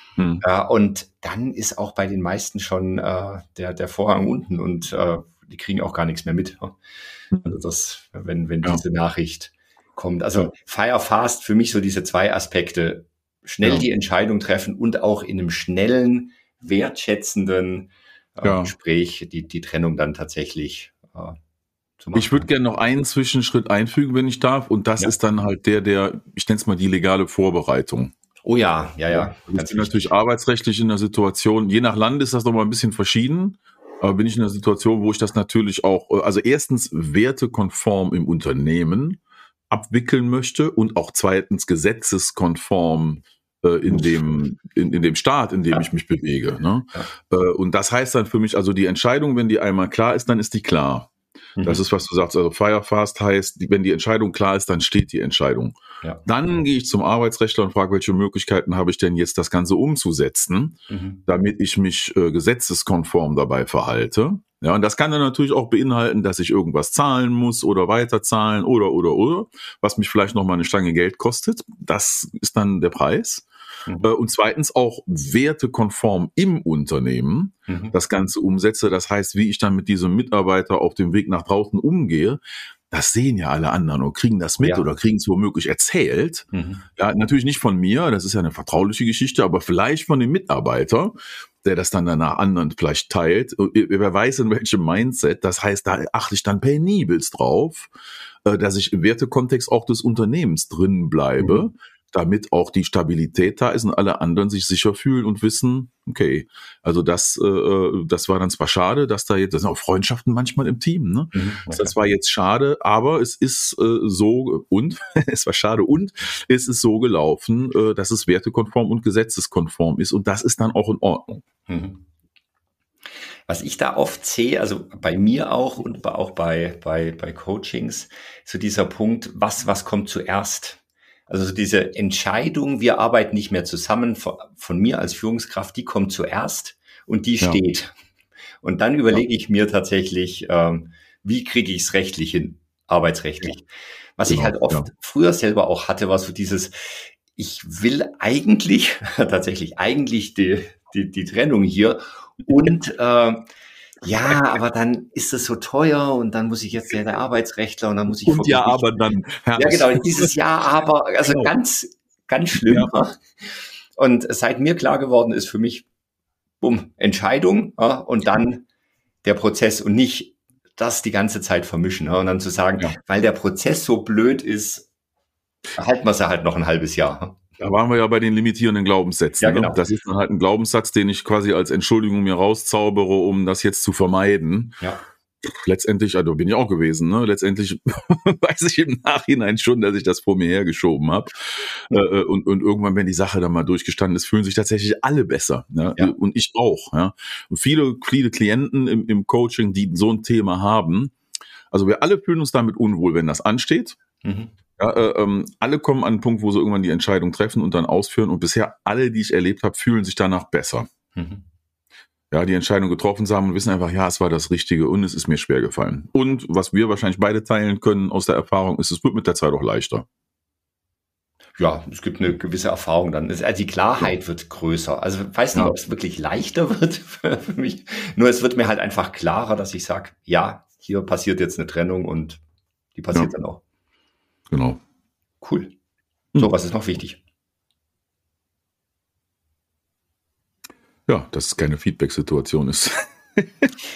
Hm. Äh, und dann ist auch bei den meisten schon äh, der, der Vorhang unten und äh, die kriegen auch gar nichts mehr mit. Mhm. Also das, wenn, wenn ja. diese Nachricht kommt. Also Fire Fast für mich so diese zwei Aspekte. Schnell ja. die Entscheidung treffen und auch in einem schnellen, wertschätzenden äh, ja. Gespräch die, die Trennung dann tatsächlich äh. Ich würde gerne noch einen Zwischenschritt einfügen, wenn ich darf. Und das ist dann halt der, der, ich nenne es mal die legale Vorbereitung. Oh ja, ja, ja. Ich bin natürlich arbeitsrechtlich in der Situation, je nach Land ist das nochmal ein bisschen verschieden. Aber bin ich in einer Situation, wo ich das natürlich auch, also erstens wertekonform im Unternehmen abwickeln möchte und auch zweitens gesetzeskonform äh, in dem in, in dem Staat, in dem ja. ich mich bewege. Ne? Ja. Äh, und das heißt dann für mich, also die Entscheidung, wenn die einmal klar ist, dann ist die klar. Das mhm. ist, was du sagst. Also Firefast heißt, wenn die Entscheidung klar ist, dann steht die Entscheidung. Ja. Dann gehe ich zum Arbeitsrechtler und frage, welche Möglichkeiten habe ich denn jetzt, das Ganze umzusetzen, mhm. damit ich mich äh, gesetzeskonform dabei verhalte. Ja, und das kann dann natürlich auch beinhalten, dass ich irgendwas zahlen muss oder weiterzahlen oder, oder, oder, was mich vielleicht nochmal eine Stange Geld kostet. Das ist dann der Preis. Mhm. Äh, und zweitens auch wertekonform im Unternehmen mhm. das Ganze umsetze. Das heißt, wie ich dann mit diesem Mitarbeiter auf dem Weg nach draußen umgehe, das sehen ja alle anderen und kriegen das mit ja. oder kriegen es womöglich erzählt. Mhm. Ja, natürlich nicht von mir, das ist ja eine vertrauliche Geschichte, aber vielleicht von dem Mitarbeiter, der das dann danach anderen vielleicht teilt. Wer weiß in welchem Mindset. Das heißt, da achte ich dann penibelst drauf, äh, dass ich im Wertekontext auch des Unternehmens drin bleibe. Mhm damit auch die Stabilität da ist und alle anderen sich sicher fühlen und wissen, okay, also das, äh, äh, das war dann zwar schade, dass da jetzt, das sind auch Freundschaften manchmal im Team, ne? Mhm, okay. Das war jetzt schade, aber es ist äh, so und es war schade und es ist so gelaufen, äh, dass es wertekonform und gesetzeskonform ist und das ist dann auch in Ordnung. Mhm. Was ich da oft sehe, also bei mir auch und auch bei, bei, bei Coachings, so dieser Punkt, was, was kommt zuerst? Also diese Entscheidung, wir arbeiten nicht mehr zusammen von, von mir als Führungskraft, die kommt zuerst und die ja. steht. Und dann überlege ich mir tatsächlich, ähm, wie kriege ich es rechtlich hin, arbeitsrechtlich. Was genau, ich halt oft ja. früher selber auch hatte, war so dieses, ich will eigentlich, tatsächlich eigentlich die, die, die Trennung hier und äh, ja, aber dann ist es so teuer und dann muss ich jetzt ja der Arbeitsrechtler und dann muss ich. Und ja, aber dann. Ja, genau, dieses Jahr aber, also genau. ganz, ganz schlimm. Ja. Und seit mir klar geworden ist für mich, bumm, Entscheidung ja, und dann der Prozess und nicht das die ganze Zeit vermischen. Ja, und dann zu sagen, ja. weil der Prozess so blöd ist, halten wir es ja halt noch ein halbes Jahr. Da waren wir ja bei den limitierenden Glaubenssätzen. Ja, ne? genau. Ne? Das ist dann halt ein Glaubenssatz, den ich quasi als Entschuldigung mir rauszaubere, um das jetzt zu vermeiden. Ja. Letztendlich, also bin ich auch gewesen, ne? Letztendlich weiß ich im Nachhinein schon, dass ich das vor mir hergeschoben habe. Ja. Äh, und, und irgendwann, wenn die Sache dann mal durchgestanden ist, fühlen sich tatsächlich alle besser. Ne? Ja. Und ich auch. Ja? Und viele, viele Klienten im, im Coaching, die so ein Thema haben, also wir alle fühlen uns damit unwohl, wenn das ansteht. Mhm. Ja, äh, ähm, alle kommen an einen Punkt, wo sie irgendwann die Entscheidung treffen und dann ausführen. Und bisher alle, die ich erlebt habe, fühlen sich danach besser. Mhm. Ja, die Entscheidung getroffen haben und wissen einfach, ja, es war das Richtige und es ist mir schwer gefallen. Und was wir wahrscheinlich beide teilen können aus der Erfahrung, ist, es wird mit der Zeit auch leichter. Ja, es gibt eine gewisse Erfahrung dann. Also die Klarheit ja. wird größer. Also ich weiß nicht, ja. ob es wirklich leichter wird für mich. Nur es wird mir halt einfach klarer, dass ich sage, ja, hier passiert jetzt eine Trennung und die passiert ja. dann auch. Genau. Cool. So, hm. was ist noch wichtig? Ja, dass es keine Feedback-Situation ist.